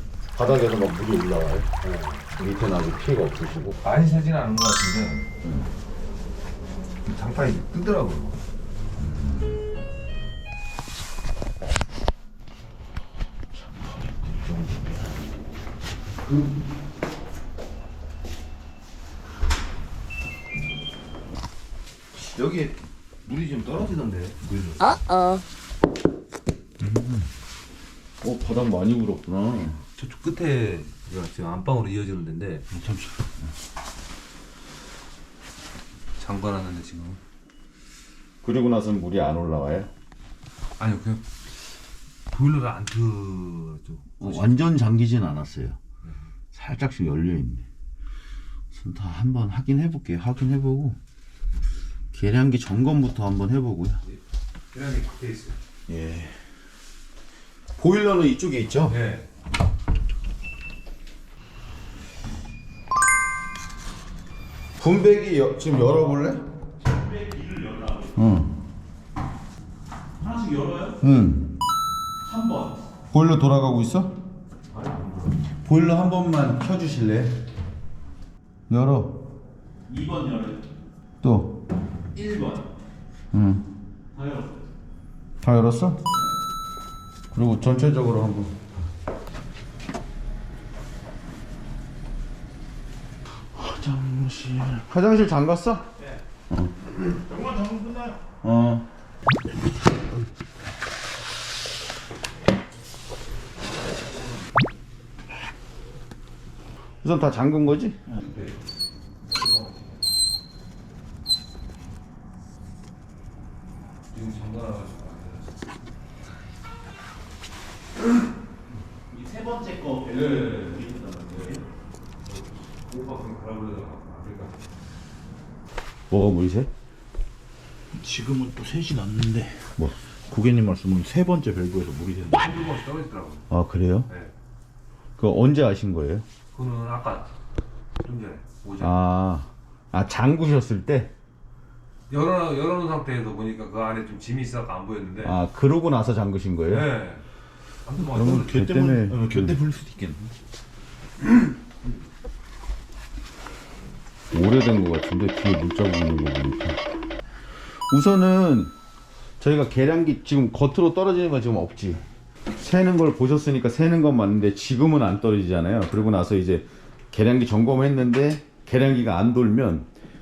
바닥에서 막 물이 올라와요. 밑에는 아직 피해가 없으시고. 많이 새진 않은 것 같은데 장판이 뜨더라고요 여기 물이 좀 떨어지던데 물로 Uh-oh. 어, 바닥 많이 울었구나. 저쪽 끝에 지금 안방으로 이어지는 데인데 잠시. 잠궈놨는데 지금 그리고 나서는 물이 안 올라와요? 아니요 그냥 보일러가 안 틀었죠 어, 완전 잠기진 않았어요. 살짝씩 열려 있네. 우선 다 한번 확인해 볼게요. 확인해 보고 계량기 점검부터 한번 해보고요. 계란이 밖에 있어요 예. 보일러는 이쪽에 있죠? 네 분배기 여, 지금 열어볼래? 응. 하나씩 열어요? 응. 3번. 보일러 돌아가고 있어? 보일러 한 번만 켜주실래? 열어. 2번 열어요. 또. 1번. 응. 다 열었어요. 다 열었어? 그리고 전체적으로 한번. 화장실. 화장실 잠갔어? 정말 정문 끝나요. 어. 우선 다 잠근 거지? 지금 잠궈놔가지고 이 세 번째 거 네. 벨트 밑에 나가는 거예요. 오빠 그럼 갈아버리다가 아프리카 뭐가 물세? 지금은 또 셋이 났는데 뭐? 고객님 말씀은 세 번째 밸브에서 물이 새는 한두번씩 떨어지더라고요 아 그래요? 네 그 언제 아신 거예요? 그거는 아까 좀 전에 오전 아, 아 잠그셨을 때? 열어, 열어놓은 상태에서 보니까 그 안에 좀 짐이 있어서 안 보였는데 아 그러고 나서 잠그신 거예요? 네 아무튼 뭐 그러면 교그 때문에 때문에- 어, 교때 불릴 수도 있겠네. 오래된 것 같은데 뒤에 물자국 있는 거 보니까. 우선은 저희가 계량기 지금 겉으로 떨어지는 건 지금 없지. 새는 걸 보셨으니까 새는 건 맞는데 지금은 안 떨어지잖아요. 그리고 나서 이제 계량기 점검했는데 계량기가 안 돌면